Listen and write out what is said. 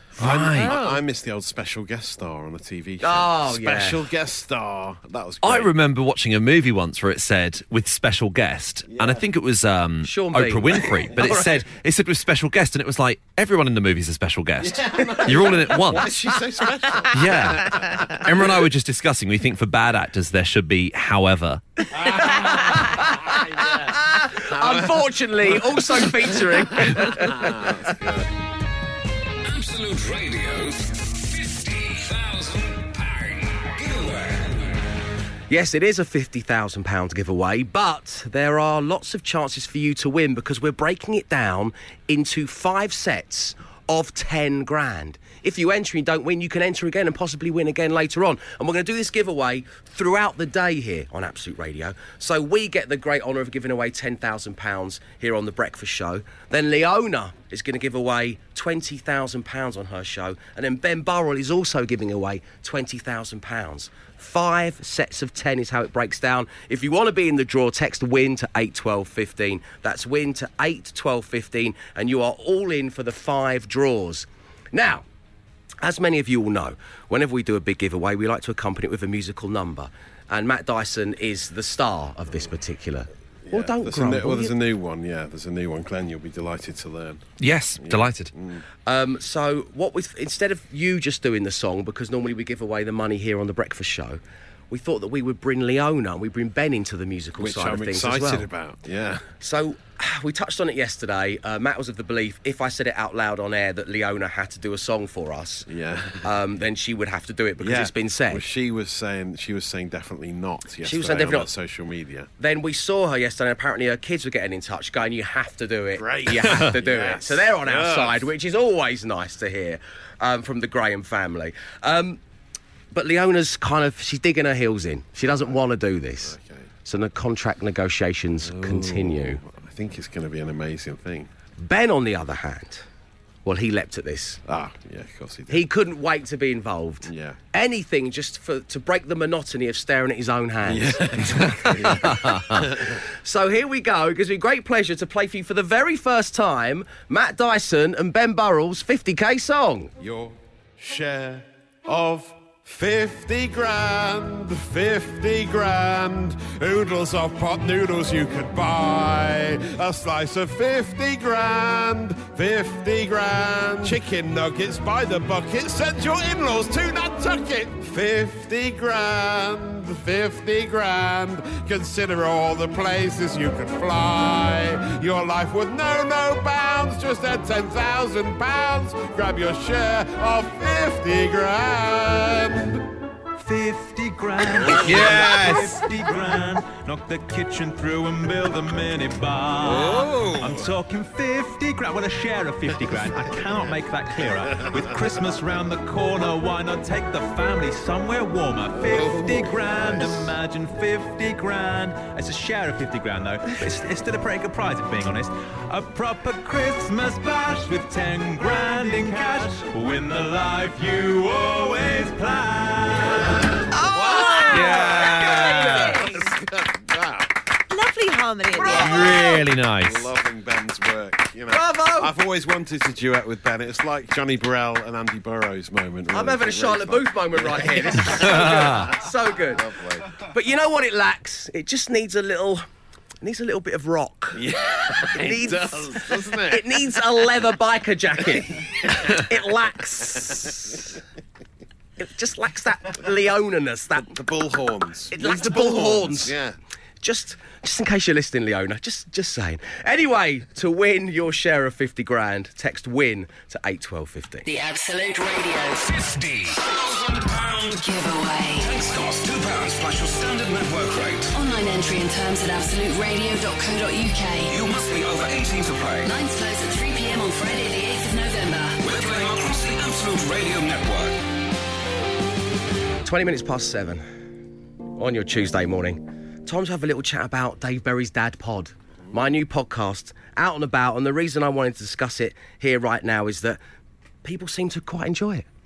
Right. I, I miss the old special guest star on the TV show. Oh, yeah. special guest star. That was. Great. I remember watching a movie once where it said with special guest, and I think it was um, Sean Oprah Bean. Winfrey, but it said it said with special guest, and it was like everyone in the movie's a special guest. You're all in it Why once. is she so special? Oh, Yeah. Emma and I were just discussing. We think for bad actors there should be, however, Unfortunately, also featuring. Absolute Radio's £50,000 giveaway. Yes, it is a £50,000 giveaway, but there are lots of chances for you to win because we're breaking it down into five sets of 10 grand. If you enter and don't win, you can enter again and possibly win again later on. And we're going to do this giveaway throughout the day here on Absolute Radio. So we get the great honour of giving away £10,000 here on The Breakfast Show. Then Leona is going to give away £20,000 on her show. And then Ben Burrell is also giving away £20,000. Five sets of 10 is how it breaks down. If you want to be in the draw, text win to 81215. That's win to 81215, and you are all in for the five draws. Now, as many of you will know, whenever we do a big giveaway, we like to accompany it with a musical number. And Matt Dyson is the star of this particular. well, don't there's grumble. A new, well, there's you- a new one. Yeah, there's a new one. Glenn, you'll be delighted to learn. yes, delighted. Um, so what we instead of you just doing the song because normally we give away the money here on the breakfast show, we thought that we would bring Leona and we bring Ben into the musical Which side I'm of things excited as well. about. Yeah. So we touched on it yesterday. Uh, Matt was of the belief if I said it out loud on air that Leona had to do a song for us, Yeah. um, then she would have to do it because yeah. it's been said. Well, she was saying she was saying definitely not yesterday was saying definitely on our not. social media. then we saw her yesterday, and apparently her kids were getting in touch, going, "You have to do it. Great. You have to do it." Yes. So they're on our Yes. side, which is always nice to hear um, from the Graham family. Um, but Leona's kind of she's digging her heels in. She doesn't want to do this. Okay. So the contract negotiations continue. I think it's going to be an amazing thing. Ben, on the other hand, well, he leapt at this. Ah, yeah, of course he did. He couldn't wait to be involved. Yeah. Anything just for to break the monotony of staring at his own hands. so here we go. It gives me great pleasure to play for you for the very first time Matt Dyson and Ben Burrell's 50k song. Your share of 50 grand, 50 grand. Oodles of pot noodles you could buy. A slice of 50 grand, 50 grand. Chicken nuggets by the bucket. Send your in laws to Nantucket. 50 grand, 50 grand. Consider all the places you could fly. Your life would know no bounds. Just add 10,000 pounds. Grab your share of 50 grand. 50 grand. Yes. 50 grand. Knock the kitchen through and build a mini bar. I'm talking 50 grand. Well, a share of 50 grand. I cannot make that clearer. With Christmas round the corner, why not take the family somewhere warmer? 50 grand. Imagine 50 grand. It's a share of 50 grand, though. But it's, it's still a pretty good prize, if being honest. A proper Christmas bash with 10 grand in cash. Win the life you always planned. Yeah. Ah, Lovely harmony. At the end. Really nice. Loving Ben's work. You know, Bravo! I've always wanted to duet with Ben. It's like Johnny Burrell and Andy Burrows moment. I'm really, having a really. Charlotte Booth moment right here. This is so good. so good. But you know what it lacks? It just needs a little. It needs a little bit of rock. It needs- does, doesn't it? It needs a leather biker jacket. it lacks. It just lacks that Leonaness. That the bull horns. it lacks the bull horns. Yeah. Just, just in case you're listening, Leona. Just, just saying. Anyway, to win your share of fifty grand, text win to eight twelve fifty. The Absolute Radio Fifty thousand pound giveaway. Thanks cost two pounds plus your standard network rate. Online entry and terms at absoluteradio.co.uk. You must be over eighteen to play. Lines close at 3 pm on Friday, the 8th of November. We're playing across the Absolute Radio Network. Twenty minutes past seven on your Tuesday morning. Time to have a little chat about Dave Berry's Dad Pod, my new podcast out and about. And the reason I wanted to discuss it here right now is that people seem to quite enjoy it.